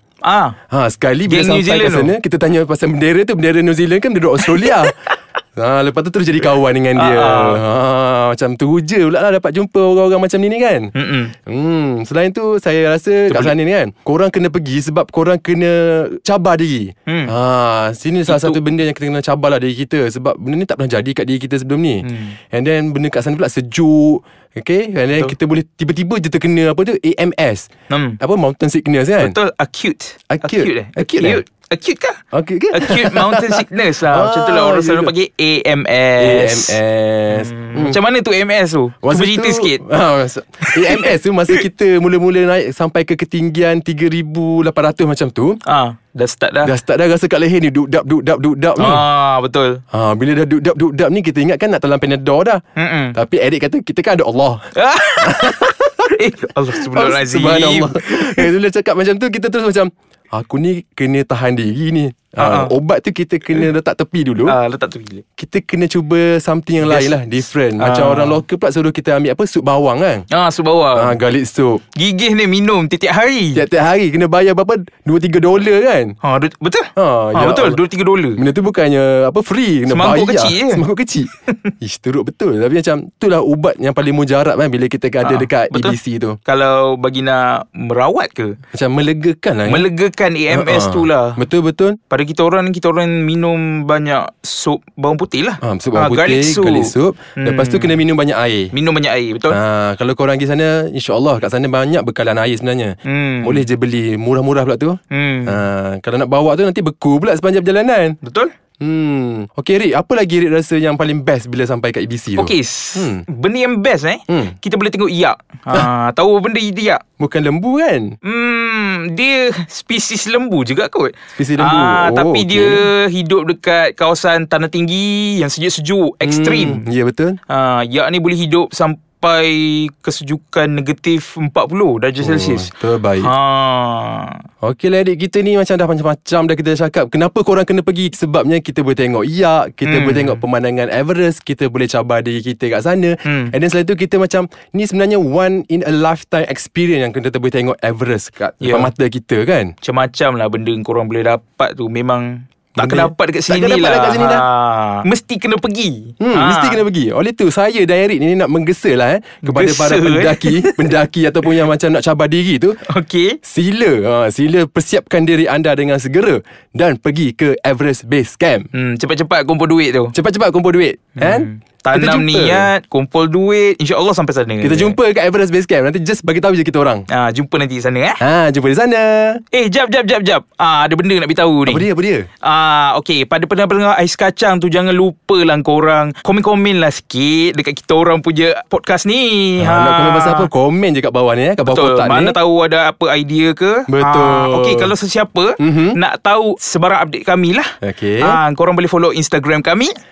ah Ha sekali bila Geng sampai New kat Zealand tu? sana kita tanya pasal bendera tu bendera New Zealand kan bendera Australia. ha lepas tu terus jadi kawan dengan dia. Ah, Ha macam teruja pula lah dapat jumpa orang-orang macam ni ni kan. Mm-mm. Hmm, selain tu saya rasa kat sana ni kan, korang kena pergi sebab korang kena cabar diri. Hmm. Hmm. Ha, sini salah satu benda yang kita kena cabarlah diri kita sebab benda ni tak pernah jadi kat diri kita sebelum ni. Hmm. And then benda kat sana pula sejuk. Okay And then kita boleh tiba-tiba je terkena apa tu AMS. Hmm. Apa mountain sickness kan? Betul acute. Acute. Acute eh? Acute Acute. eh? Acute, acute kah? Okey ke? Acute mountain sickness lah. Macam tu lah Ah, orang ya selalu ke? panggil AMS. AMS. Hmm. Macam mana tu AMS tu? Cuba Masa cerita tu- sikit. Ah, masa- AMS tu masa kita mula-mula naik sampai ke ketinggian 3800 macam tu. Ah, dah start dah. Dah start dah rasa kat leher ni Duk dap duk dap duk dap ni Ah, betul. Ha, bila dah duk dap duk dap ni Kita ingat kan nak telan penedor dah Mm-mm. Tapi Eric kata Kita kan ada Allah eh, Allah subhanahu Subhanallah eh, Bila cakap macam tu Kita terus macam Aku ni kena tahan diri ni ha, Ah, ah. Obat tu kita kena letak tepi dulu Ah, letak tu gila. Kita kena cuba Something yang lain lah Different Macam Ah. orang lokal pula Suruh kita ambil apa Sup bawang kan Ah, sup bawah. ha, Garlic soup Gigih ni minum tiap-tiap hari. Tiap-tiap hari Kena bayar berapa 2-3 dolar kan Ha, du- betul? Ah, Ah, ya betul, 2 Allah. 3 dolar. Benda tu bukannya apa free kena Semangkuk bayar. kecil je. Semangkuk kecil. Ish teruk betul. Tapi macam itulah ubat yang paling mujarab kan bila kita ada Ah, dekat betul. EDC tu. Kalau bagi nak merawat ke? Macam melegakan lah. Melegakan AMS Ah, tu lah Betul betul. Pada kita orang ni, Kita orang minum banyak Sup bawang putih lah Ha, sup bawang Ah, putih, garlic soup. Hmm. Lepas tu kena minum banyak air. Minum banyak air Betul Ha, kalau korang pergi sana InsyaAllah kat sana banyak bekalan air sebenarnya Hmm. Boleh je beli Murah-murah pula tu Hmm. ha, Kalau nak bawa tu nanti beku pula Sepanjang perjalanan Betul hmm. Okay Rik Apa lagi Rik rasa yang paling best Bila sampai kat EBC tu Okay s- Hmm. Benda yang best eh Hmm. Kita boleh tengok iak ha, Tahu benda iak Bukan lembu kan Hmm, dia spesies lembu juga kot. Spesies lembu. Ah, Oh, tapi okey. dia hidup dekat kawasan tanah tinggi yang sejuk-sejuk, ekstrim. hmm. Ya betul Ha, yak ni boleh hidup sampai mencapai kesejukan negatif 40 darjah oh, Celsius. terbaik. Ha. Okey lah adik kita ni macam dah macam-macam dah kita cakap Kenapa korang kena pergi Sebabnya kita boleh tengok Iyak Kita hmm. boleh tengok pemandangan Everest Kita boleh cabar diri kita kat sana hmm. And then selain tu kita macam Ni sebenarnya one in a lifetime experience Yang kita boleh tengok Everest kat Ya. yeah. depan mata kita kan Macam-macam lah benda yang korang boleh dapat tu Memang tak kena Benda- dapat dekat tak sini kena dapat lah. dekat sini dah. Ha. Mesti kena pergi. Hmm, ha. Mesti kena pergi Oleh tu saya dan Eric ni nak menggesa lah eh, Kepada Gesa, para eh. pendaki Pendaki ataupun yang macam nak cabar diri tu Okey. Sila ha, Sila persiapkan diri anda dengan segera Dan pergi ke Everest Base Camp Hmm, cepat-cepat kumpul duit tu. Cepat-cepat kumpul duit kan? Kita Tanam jumpa. niat, kumpul duit, insya-Allah sampai sana. Kita jumpa kat Everest Base Camp Nanti just bagi tahu je kita orang Ah, jumpa nanti sana eh. Ha, jumpa di sana Eh, jap jap jap jap. Ah, ada benda nak beritahu ni. Apa dia, apa dia? Ah, okey, pada pendengar-pendengar Ais Kacang tu jangan lupa lah korang komen-komen lah sikit dekat kita orang punya podcast ni. Ha. Nak komen pasal apa? Komen je kat bawah ni eh, Kat bawah Betul, kotak ni mana tahu ada apa idea ke Betul. Ah, Okey, kalau sesiapa Mhm. Nak tahu sebarang update kami lah Okey. ah, Korang boleh follow Instagram kami